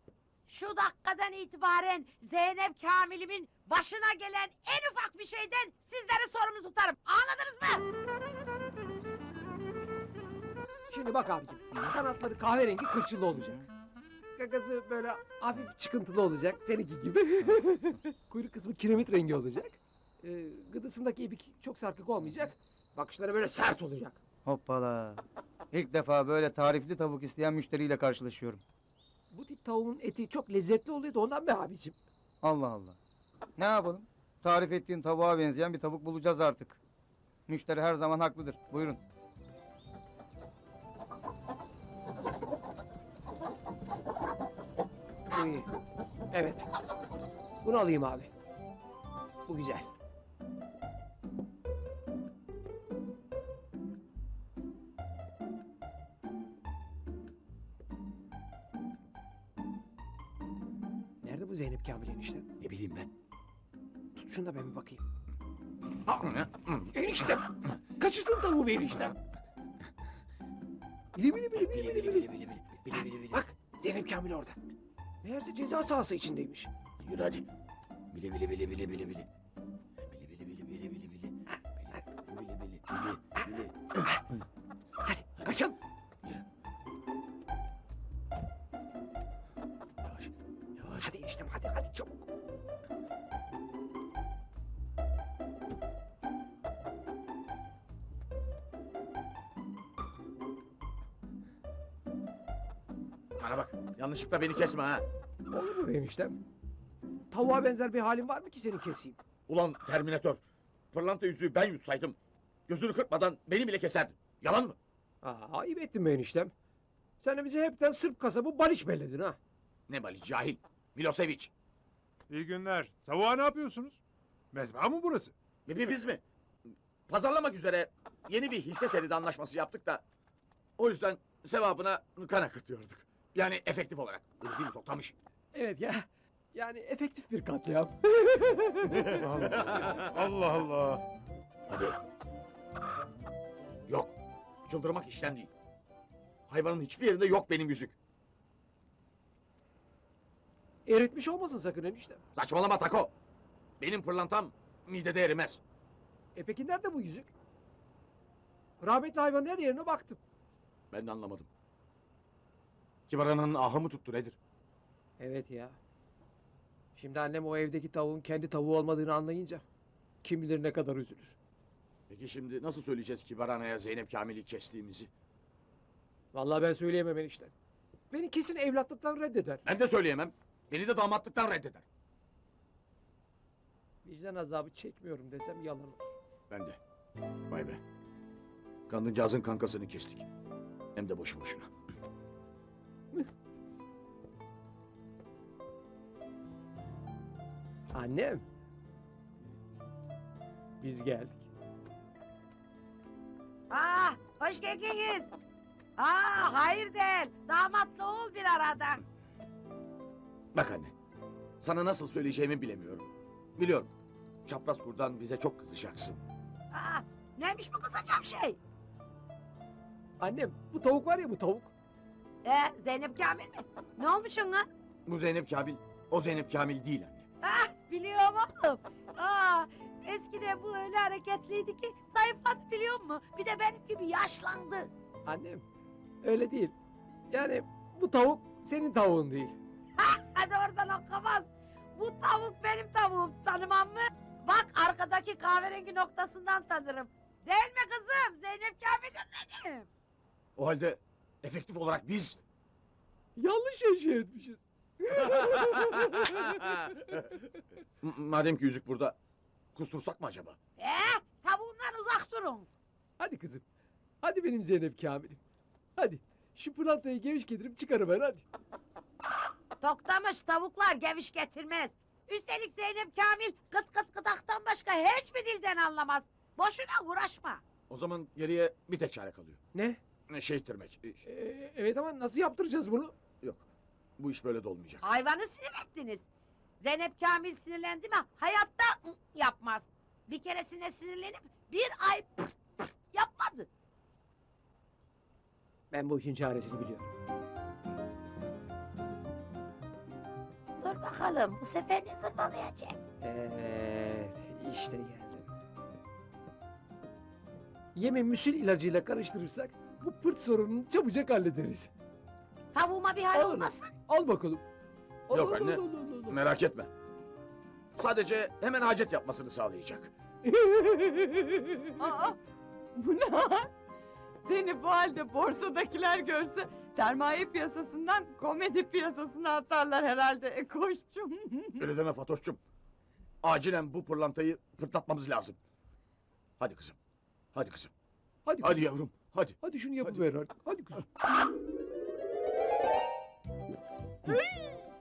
Şu dakikadan itibaren Zeynep Kamil'imin başına gelen en ufak bir şeyden sizleri sorumlu tutarım. Anladınız mı? Şimdi bak abicim. Kanatları kahverengi kırçıllı olacak. Gagası böyle hafif çıkıntılı olacak. Seninki gibi. Kuyruk kısmı kiremit rengi olacak. Ee, gıdısındaki ibik çok sarkık olmayacak. Bakışları böyle sert olacak. Hoppala. İlk defa böyle tarifli tavuk isteyen müşteriyle karşılaşıyorum. Bu tip tavuğun eti çok lezzetli oluyor da ondan be abicim. Allah Allah. Ne yapalım? Tarif ettiğin tavuğa benzeyen bir tavuk bulacağız artık. Müşteri her zaman haklıdır. Buyurun. Evet. Bunu alayım abi. Bu güzel. Nerede bu Zeynep Kamil enişte? Ne bileyim ben. Tut şunu da ben bir bakayım. Aa, eniştem! Kaçırdın tavuğu be eniştem. Bili bili bili bili bili bili. bili bili bili bili. Bak Zeynep Kamil orada. Meğerse ceza sahası içindeymiş. Yürü hadi. Bili bili bili bili bili bili. Bili bili bili bili bili bili. Bili bili bili bili. Hadi kaçın. Yavaş. Yavaş. Hadi eniştem hadi hadi çabuk. Yanlışlıkla beni kesme ha. Olur mu be eniştem? Tavuğa benzer bir halin var mı ki seni keseyim? Ulan Terminator. Pırlanta yüzüğü ben yutsaydım. Gözünü kırpmadan beni bile keserdin. Yalan mı? Aa, ayıp ettin be eniştem. Sen de bize hepten Sırp kasabı baliç belledin ha. Ne bali cahil. Milosevic. İyi günler. Tavuğa ne yapıyorsunuz? Mezba mı burası? Bi- bi- Biz mi? Pazarlamak üzere yeni bir hisse senedi anlaşması yaptık da... ...o yüzden sevabına kan akıtıyorduk. Yani efektif olarak. Öyle değil mi Toktamış? Evet ya. Yani efektif bir katliam. Allah Allah. Hadi. Yok. Çıldırmak işten değil. Hayvanın hiçbir yerinde yok benim yüzük. Eritmiş olmasın sakın eniştem. Saçmalama Tako. Benim pırlantam midede erimez. E peki nerede bu yüzük? Rahmetli hayvanın her yerine baktım. Ben de anlamadım. Kibar ananın ahı mı tuttu nedir? Evet ya. Şimdi annem o evdeki tavuğun kendi tavuğu olmadığını anlayınca kim bilir ne kadar üzülür. Peki şimdi nasıl söyleyeceğiz Kibar anaya Zeynep Kamil'i kestiğimizi? Vallahi ben söyleyemem enişte. Beni kesin evlatlıktan reddeder. Ben de söyleyemem. Beni de damatlıktan reddeder. Vicdan azabı çekmiyorum desem yalan olur. Ben de. Vay be. Kandıncağızın kankasını kestik. Hem de boşu boşuna. Annem. Biz geldik. Aa, Ah, hoş geldiniz. Aa, hayır değil. Damatla oğul bir arada. Bak anne. Sana nasıl söyleyeceğimi bilemiyorum. Biliyorum. Çapraz kurdan bize çok kızacaksın. Aa, neymiş bu kızacağım şey? Annem bu tavuk var ya bu tavuk. Ee, Zeynep Kamil mi? Ne olmuş ona? Bu Zeynep Kamil, o Zeynep Kamil değil anne. Ah, biliyorum oğlum. Aa, eskiden bu öyle hareketliydi ki zayıfladı biliyor musun? Bir de benim gibi yaşlandı. Annem öyle değil. Yani bu tavuk senin tavuğun değil. Hadi oradan okamaz. Bu tavuk benim tavuğum tanımam mı? Bak arkadaki kahverengi noktasından tanırım. Değil mi kızım? Zeynep Kamil'im benim. O halde efektif olarak biz... Yanlış şey etmişiz. M- Madem ki yüzük burada, kustursak mı acaba? Ee, tavuğumdan uzak durun. Hadi kızım. Hadi benim Zeynep Kamil'im. Hadi. Şu pırlantayı geviş getirip çıkarıver hadi. Toktamış tavuklar geviş getirmez. Üstelik Zeynep Kamil kıt kıt kıtaktan başka hiçbir dilden anlamaz. Boşuna uğraşma. O zaman geriye bir tek çare kalıyor. Ne? Şey ettirmek. Ee, evet ama nasıl yaptıracağız bunu? Bu iş böyle de olmayacak. Hayvanı sinir ettiniz. Zeynep Kamil sinirlendi mi hayatta ı, yapmaz. Bir keresinde sinirlenip bir ay pırt pırt yapmadı. Ben bu işin çaresini biliyorum. bakalım bu sefer ne zırvalayacak? Evet, işte geldim. Yemi müsil ilacıyla karıştırırsak bu pırt sorununu çabucak hallederiz. Tavuğuma bir hal Al, olmasın. Al bakalım. Al, Yok al, anne. al, al, al, al. Merak etme. Sadece hemen hacet yapmasını sağlayacak. Aa, bu ne hal? Seni bu halde borsadakiler görse sermaye piyasasından komedi piyasasına atarlar herhalde e, koşçum. Öyle deme Fatoş'cum. Acilen bu pırlantayı pırtlatmamız lazım. Hadi kızım. Hadi kızım. Hadi, Hadi kızım, yavrum. Hadi. hadi şunu yapıver artık. Hadi kızım.